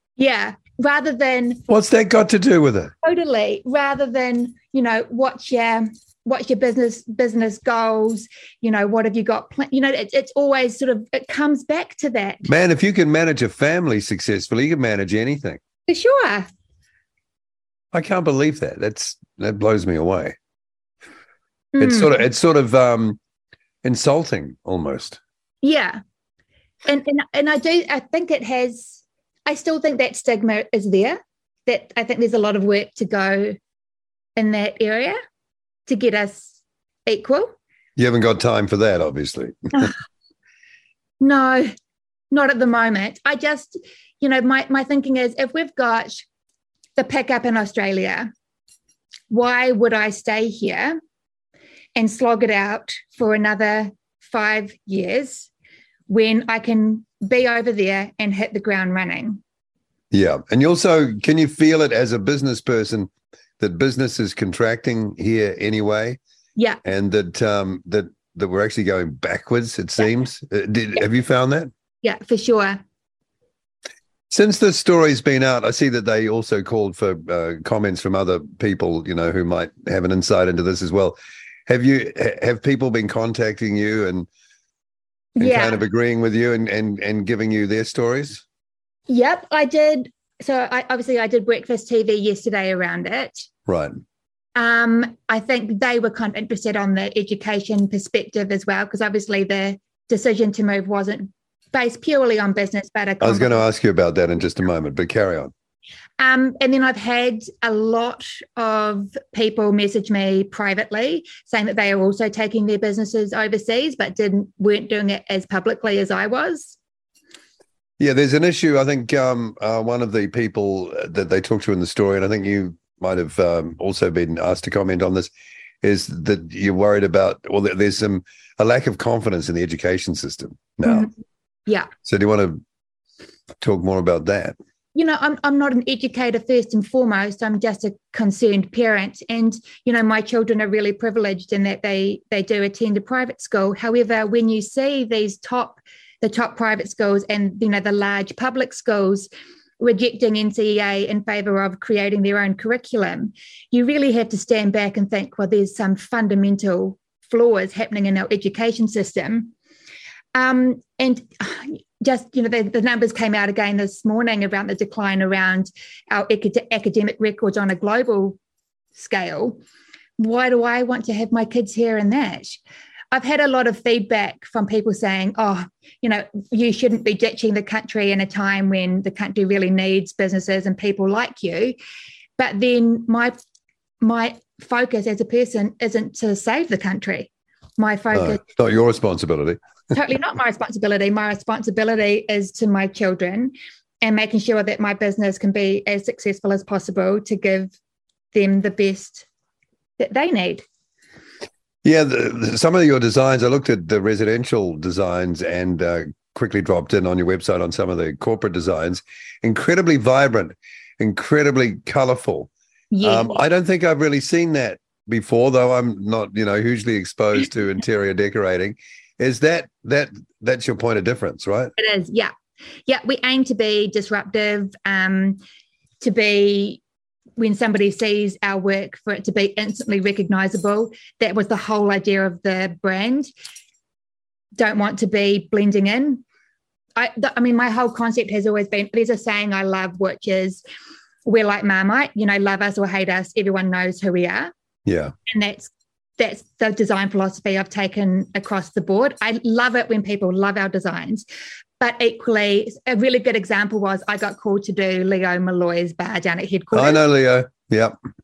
Yeah. Rather than what's that got to do with it? Totally. Rather than you know, what's your what's your business business goals? You know, what have you got? Pl- you know, it, it's always sort of it comes back to that. Man, if you can manage a family successfully, you can manage anything. For sure. I can't believe that. That's that blows me away. Mm. It's sort of it's sort of um insulting almost. Yeah. And and and I do I think it has I still think that stigma is there. That I think there's a lot of work to go in that area to get us equal. You haven't got time for that, obviously. no, not at the moment. I just, you know, my my thinking is if we've got the pickup in Australia, why would I stay here and slog it out for another five years when I can be over there and hit the ground running? Yeah. And you also, can you feel it as a business person that business is contracting here anyway? Yeah. And that, um, that, that we're actually going backwards, it seems. Uh, did, yeah. Have you found that? Yeah, for sure. Since the story's been out, I see that they also called for uh, comments from other people, you know, who might have an insight into this as well. Have you have people been contacting you and, and yeah. kind of agreeing with you and, and and giving you their stories? Yep, I did. So I obviously I did breakfast TV yesterday around it. Right. Um, I think they were kind of interested on the education perspective as well, because obviously the decision to move wasn't based purely on business, but I was going to ask you about that in just a moment, but carry on. Um, and then I've had a lot of people message me privately saying that they are also taking their businesses overseas, but didn't weren't doing it as publicly as I was. Yeah, there's an issue. I think um, uh, one of the people that they talked to in the story, and I think you might have um, also been asked to comment on this, is that you're worried about. Well, there's some a lack of confidence in the education system now. Mm-hmm. Yeah. So do you want to talk more about that? You know, I'm I'm not an educator first and foremost. I'm just a concerned parent, and you know, my children are really privileged in that they they do attend a private school. However, when you see these top the top private schools and you know the large public schools rejecting NCEA in favour of creating their own curriculum, you really have to stand back and think, well, there's some fundamental flaws happening in our education system um, and just, you know, the, the, numbers came out again this morning around the decline around our acad- academic records on a global scale. Why do I want to have my kids here and that? I've had a lot of feedback from people saying, oh, you know, you shouldn't be ditching the country in a time when the country really needs businesses and people like you. But then my my focus as a person isn't to save the country. My focus no, not your responsibility totally not my responsibility. My responsibility is to my children and making sure that my business can be as successful as possible to give them the best that they need. Yeah, the, some of your designs, I looked at the residential designs and uh, quickly dropped in on your website on some of the corporate designs. Incredibly vibrant, incredibly colorful. Yeah. Um, I don't think I've really seen that before, though I'm not, you know, hugely exposed to interior decorating. Is that that that's your point of difference, right? It is, yeah. Yeah, we aim to be disruptive, um, to be when somebody sees our work for it to be instantly recognizable. That was the whole idea of the brand. Don't want to be blending in. I, th- I mean, my whole concept has always been there's a saying I love, which is we're like Marmite, you know, love us or hate us, everyone knows who we are. Yeah. And that's that's the design philosophy I've taken across the board. I love it when people love our designs. But equally, a really good example was I got called to do Leo Molloy's bar down at headquarters. I know Leo. Yep.